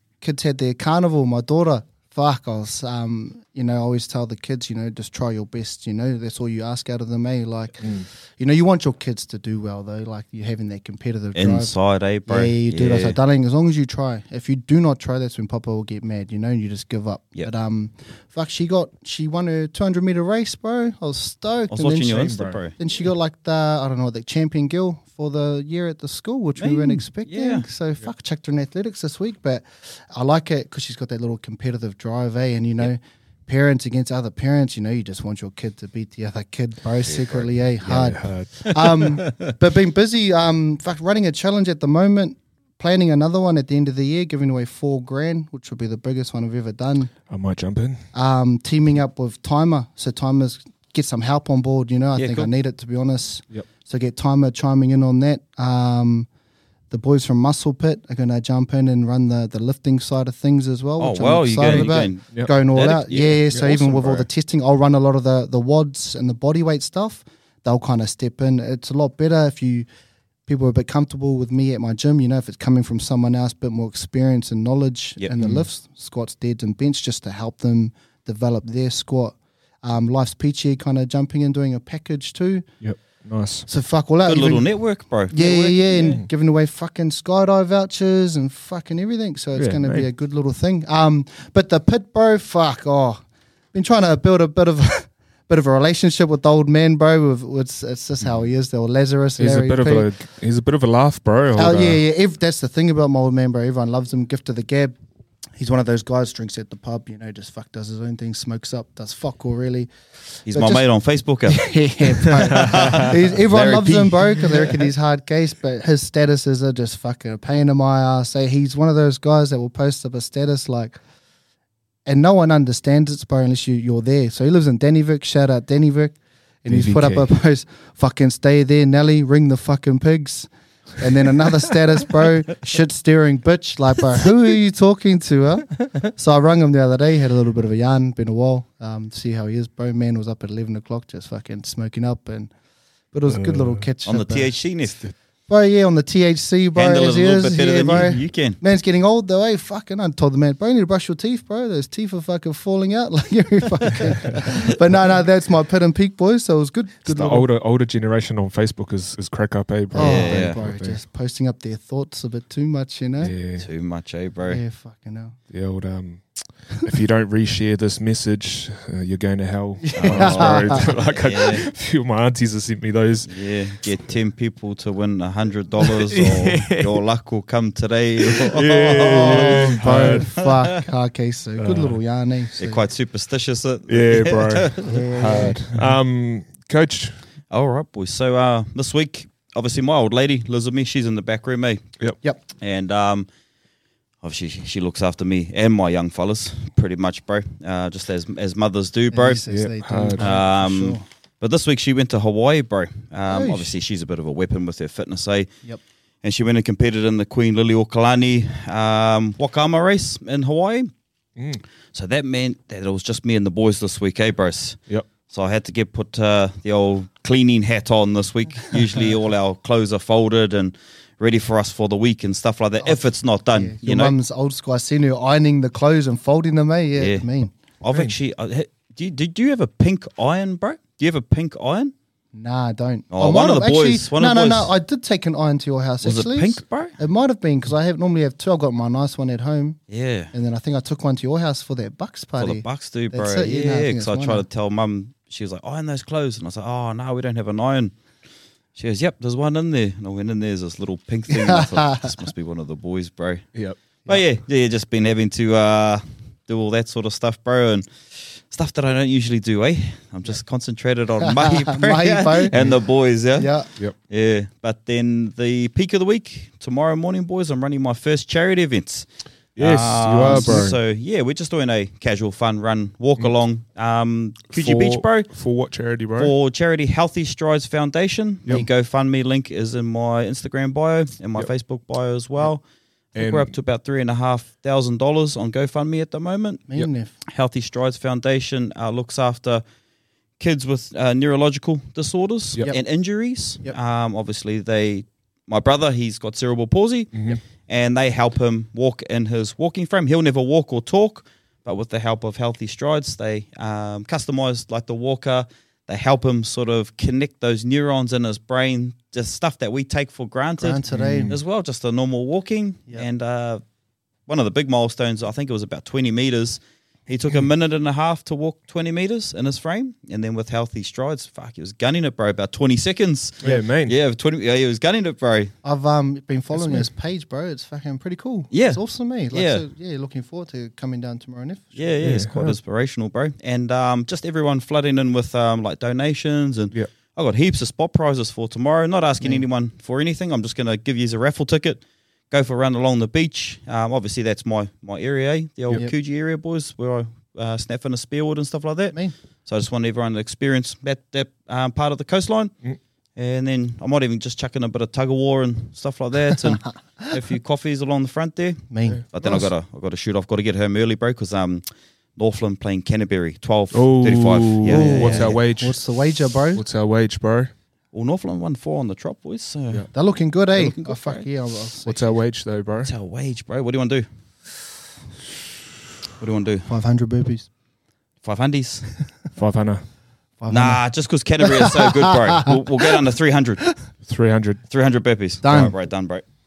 kids had their carnival. My daughter, fuck, I was, um, you know, I always tell the kids, you know, just try your best. You know, that's all you ask out of them. Eh? Like, you know, you want your kids to do well though. Like you're having that competitive drive. Inside, eh, bro? Yeah, you do. I was Yeah. like, darling, as long as you try. If you do not try, that's when Papa will get mad. You know, and you just give up. Yep. But um, fuck, she got she won her 200 meter race, bro. I was stoked. I and was then watching she- your shame, Insta, bro. bro. then she got like the I don't know the champion gill for the year at the school, which we weren't Mm, expecting. yeah. So fuck, checked her in athletics this week, but I like it because she's got that little competitive drive, eh? And you know, parents against other parents, you know, you just want your kid to beat the other kid, bro. secretly, eh? Hard. Uh, um, but being busy, um, fuck, running a challenge at the moment, planning another one at the end of the year, giving away four grand, which will be the biggest one I've ever done I might jump in. um, teaming up with Timer. So Timer's get some help on board. You know, I Yeah, think I cool. need it to be honest. Yep. So get Timer chiming in on that. Um, the boys from Muscle Pit are going to jump in and run the, the lifting side of things as well. Oh, which wow, I'm you're excited going- you're about. going- Yep. Going all That- out. yeah, Yeah, yeah. you're So even awesome, with all bro. the testing, I'll run a lot of the, the wads and the body weight stuff. They'll kind of step in. It's a lot better if you people are a bit comfortable with me at my gym. You know, if it's coming from someone else, a bit more experience and knowledge Yep. Mm. in the lifts, squats, deads, and bench, just to help them develop their squat. Um, Life's peachy, kind of jumping in, doing a package too. Yep. Nice. So fuck all out. Good even- little network, bro. yeah, yeah, Network, yeah, and giving away fucking skydive vouchers and fucking everything. So it's Yeah, going to be mate. a good little thing. Um, but the pit, bro, fuck, oh, been trying to build a bit of. Bit of a relationship with the old man, bro. With, with, it's just how he is. The old Lazarus. He's a Larry bit of P. a he's a bit of a laugh, bro. Oh Hold, uh, yeah, yeah. Ev- that's the thing about my old man, bro. Everyone loves him. Gift of the gab. He's one of those guys drinks at the pub, you know, just fuck does his own thing, smokes up, does fuck all really. He's But my just- mate on Facebook. uh, yeah. yeah, bro. He's- everyone Larry loves P. him, bro, because they reckon he's hard case, but his statuses are just fucking a pain in my ass. So he's one of those guys that will post up a status like, and no one understands it, bro, unless you, you're there. So he lives in Dannyvik. Shout out Dannyvik. And he's put up a post, fucking stay there, Nelly, ring the fucking pigs. And then another status, bro, shit steering bitch. Like, bro, who are you talking to, huh? So I rung him the other day, had a little bit of a yarn, been a while, um, see how he is. Bro, man was up at 11 o'clock just fucking smoking up. and But it was a good little catch. on the up, uh, THC net. Bro, yeah, on the THC, bro. Handle it a as he little is, bit better yeah, than bro. you, you can. Man's getting old though, eh? Fucking, I told the man, bro, you need to brush your teeth, bro. Those teeth are fucking falling out. Like every fucking. but no, no, that's my pit and peak, boys. So it was good. it's good the little- older older generation on Facebook is is crack up, eh, bro? Oh, Yeah, yeah. bro, just posting up their thoughts a bit too much, you know? yeah, Too much, eh, bro. Yeah, fucking hell. the old um, if you don't reshare this message, uh, you're going to hell. I'm sorry. like I- Yeah. a few of my aunties have sent me those. Oh, Yeah, get 10 people to win $100 or your luck will come today. oh, Yeah, Bro, bro. fuck, okay, so good little yarn, eh? So- They're quite superstitious. oh. eh? Yeah, bro. yeah. Hard. Um, coach. All right, boys. So uh, this week, obviously, my old lady lives with me. She's in the back room, eh? Yep. And um, obviously, she, she looks after me and my young fellas pretty much, bro. Uh, just as as mothers do, bro. Yes, yes, Yep, they do, hard. bro, for Um, sure. But this week she went to Hawaii, bro. Um, Nice. obviously, she's a bit of a weapon with her fitness, eh? Yep. And she went and competed in the Queen Liliuokalani um, Wakama race in Hawaii. Mm. So that meant that it was just me and the boys this week, eh, bros? Yep. So I had to get put uh, the old cleaning hat on this week. Usually, all our clothes are folded and ready for us for the week and stuff like that. if it's not done, Yeah. you Your know. mum's old school. I seen her ironing the clothes and folding them, eh? Yeah, Yeah. mean. I've actually. I, ha- do, you, do you have a pink iron, bro? Do you have a pink iron? Nah, I don't. Oh, one of the boys, one no, of no, the no. boys. I did take an iron to your house. Was it actually. pink, bro? It might have been because I have normally have two. I've got my nice one at home, Yeah. and then I think I took one to your house for that bucks For party. the bucks, do, bro. That's it, yeah, no, I yeah, think because it's I one tried to iron. tell mum. She was like, iron those clothes. And I was like, oh, no, we don't have an iron. She goes, yep, there's one in there. And I went in there, there's this little pink thing. and I thought, this must be one of the boys, bro. Yep. But yeah, yeah, just been having to uh, do all that sort of stuff, bro, and stuff that I don't usually do, eh? I'm just concentrated on mahi, bro, Mahi, bro. and the boys, yeah? yeah, Yep. Yeah. But then the peak of the week, tomorrow morning, boys, I'm running my first charity event. Yes, you are, Um, bro. Mm. So yeah, we're just doing a casual fun run, walk along, um, QG For- Beach, bro. For what charity, bro? For charity Healthy Strides Foundation, Yep. the GoFundMe link is in my Instagram bio and my Yep. Facebook bio as well. I think And- we're up to about three and a half thousand dollars on GoFundMe at the moment. mean if Healthy Strides Foundation uh, looks after kids with uh, neurological disorders Yep. and injuries. Yep. Um, obviously, they, my brother, he's got cerebral palsy, and they help him walk in his walking frame. He'll never walk or talk, but with the help of Healthy Strides, they um, customize like the walker. They help him sort of connect those neurons in his brain, just stuff that we take for granted Grant today. as well, just a normal walking. Yeah. And uh, one of the big milestones, I think it was about 20 meters. He took a minute and a half to walk 20 meters in his frame. And then with healthy strides, fuck, he was gunning it, bro, about 20 seconds. yeah, man. Yeah, 20, yeah he was gunning it, bro. I've um been following That's his page, bro. It's fucking pretty cool. Yeah. it's awesome, eh? Like, Yeah. so, yeah. Looking forward to coming down tomorrow, Nif. Yeah, yeah, it's quite Yeah. inspirational, bro. And um, just everyone flooding in with um, like donations and Yeah. I got heaps of spot prizes for tomorrow. Not asking anyone for anything. I'm just gonna give you a raffle ticket. Go for a run along the beach. Um, obviously that's my my area, eh? the old Yep. Coogee area, boys, where I uh, snap in a spearwood and stuff like that. Mean. So I just want everyone to experience that that um, part of the coastline. Mm. And then I might even just chuck in a bit of tug of war and stuff like that, and a few coffees along the front there. Mean. But then I Nice. gotta I gotta shoot. I've got to get home early, bro, because um, Northland playing Canterbury, 12, Oh, 35. Yeah, yeah, yeah, what's yeah. our wage? What's the wager, bro? What's our wage, bro? Well, Northland won four on the trot, boys. So Yeah. They're looking good, eh? looking oh good, fuck bro. yeah! I'll, I'll What's our wage, though, bro? That's our wage, bro. What do you want to do? What do you want to do? Five hundred burpees. Five hundies? 500. 500. Nah, just because Canterbury is so good, bro. We'll, we'll get under 300. 300. 300 burpees. Done. Right, bro. Done, bro.